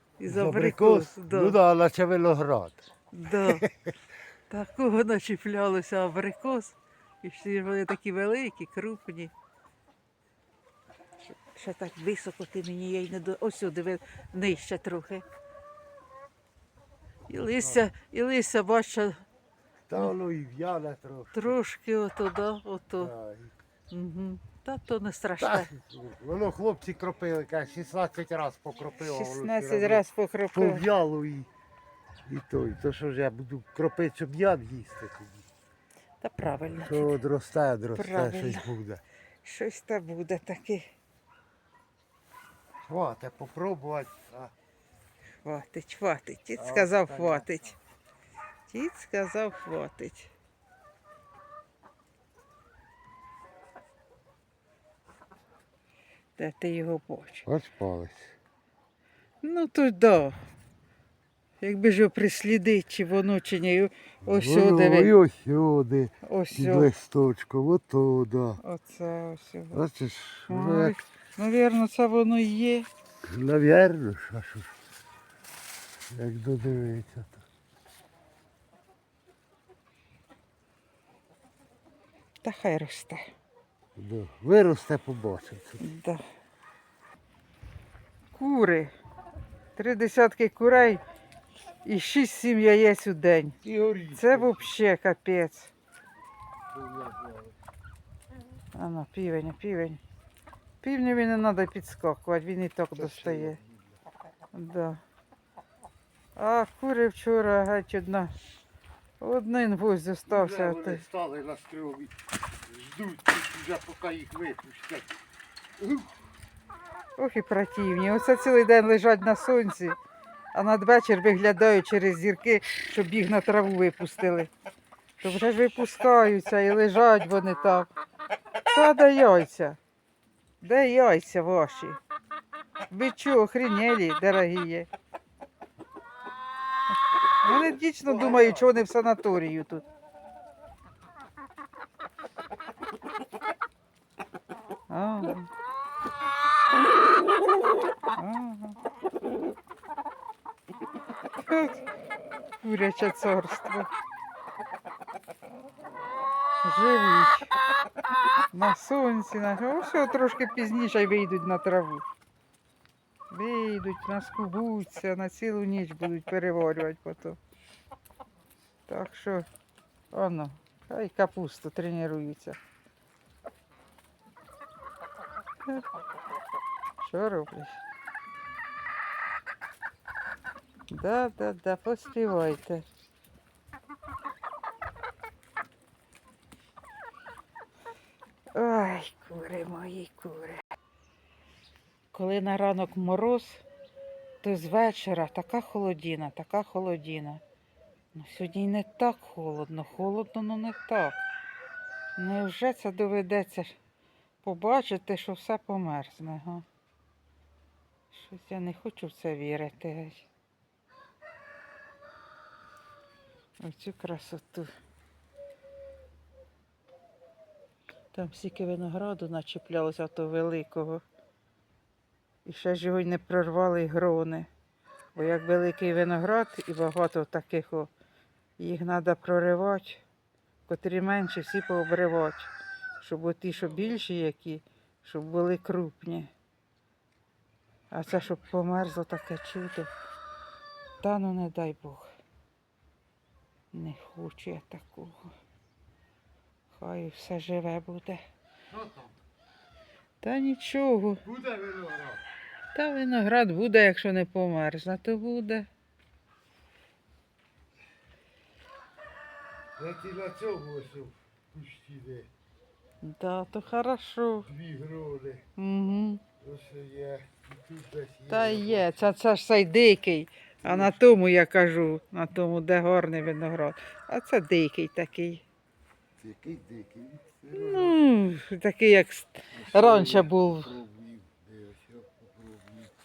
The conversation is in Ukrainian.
Із абрикос. Да. Ну да, наче виноград. Да. Такого начіплялося абрикос. І всі вони такі великі, крупні. Ще, так високо ти мені я й не до. Ось сюди ви нижче трохи. І листя, і листя, бачу, Та воно і трохи. трошки ото, да, ото. Та, і- Угу. Та то не Та, страшне. воно хлопці кропили, каже, 16 разів покропило. воно 16 все разів покропив. Пов'яло і, і той. То що ж я буду кропити, щоб яд їсти тоді. Та правильно. Що одросте, одросте, Правильно. щось буде. Щось та буде таке. Хвате, попробувати. А, Хватить, хватить. А, сказав, так, хватить. Тіт сказав, хватить. Де ти його бачиш? Ось палець. Ну то да. Якби ж його прислідити, чи воно, чи ні. Ось сюди. І ви- ось сюди, Ось під ото, да. Оце ось. Бачиш, Ой, як, Навірно, це воно і є. навірно, що ж. Як додивиться, Та хай росте. Да. Виросте, побачиться. Да. Кури. Три десятки курей і шість-сім яєць у день. Це взагалі капець. А ну, півень, півень. Півневі не треба підскакувати, він і так достає. Да. А кури вчора геть одна. Один гвоздь зостався. Вже вони той. стали на стрілі, ждуть, вже поки їх випустять. Ох і противні. Оце цілий день лежать на сонці, а надвечір виглядають через зірки, щоб їх на траву випустили. То вже ж випускаються і лежать вони там. Та де яйця? Де яйця ваші? Ви чого, охренели, дорогі? Вони дійсно думають, що вони в санаторію тут. Куряче царство. Живуть. На сонці, на Ось що трошки пізніше вийдуть на траву. Вийдуть, наскубуться, на цілу ніч будуть переварювати потім. Так що, оно, хай капусту тренуються. Що роблять? Да, да, да, поспівайте. Ой, кури мої кури. Коли на ранок мороз, то з вечора така холодіна, така холодіна. Ну, сьогодні не так холодно, холодно, ну не так. Невже це доведеться побачити, що все померзне, га? Щось я не хочу в це вірити. геть. Оцю красоту. Там стільки винограду начіплялося то великого. І ще ж його й не прорвали грони. Бо як великий виноград і багато таких, о, їх треба проривати, котрі менші, всі пообривати. Щоб оті, що більші які, щоб були крупні. А це щоб померзло таке чудо. Та ну не дай Бог. Не хочу я такого. Хай все живе буде. Та нічого. Буде виноград. Та виноград буде, якщо не померзне, то буде. Як і на цьому ось кущі де Да, то хорошо. дві грони. Угу. Ось є. І тут десь є. Та є, це, це ж цей дикий. А на тому я кажу, на тому, де гарний виноград. А це дикий такий. Який дикий. Ну, такий, як раніше був. Попробую. Дивись, я попробую.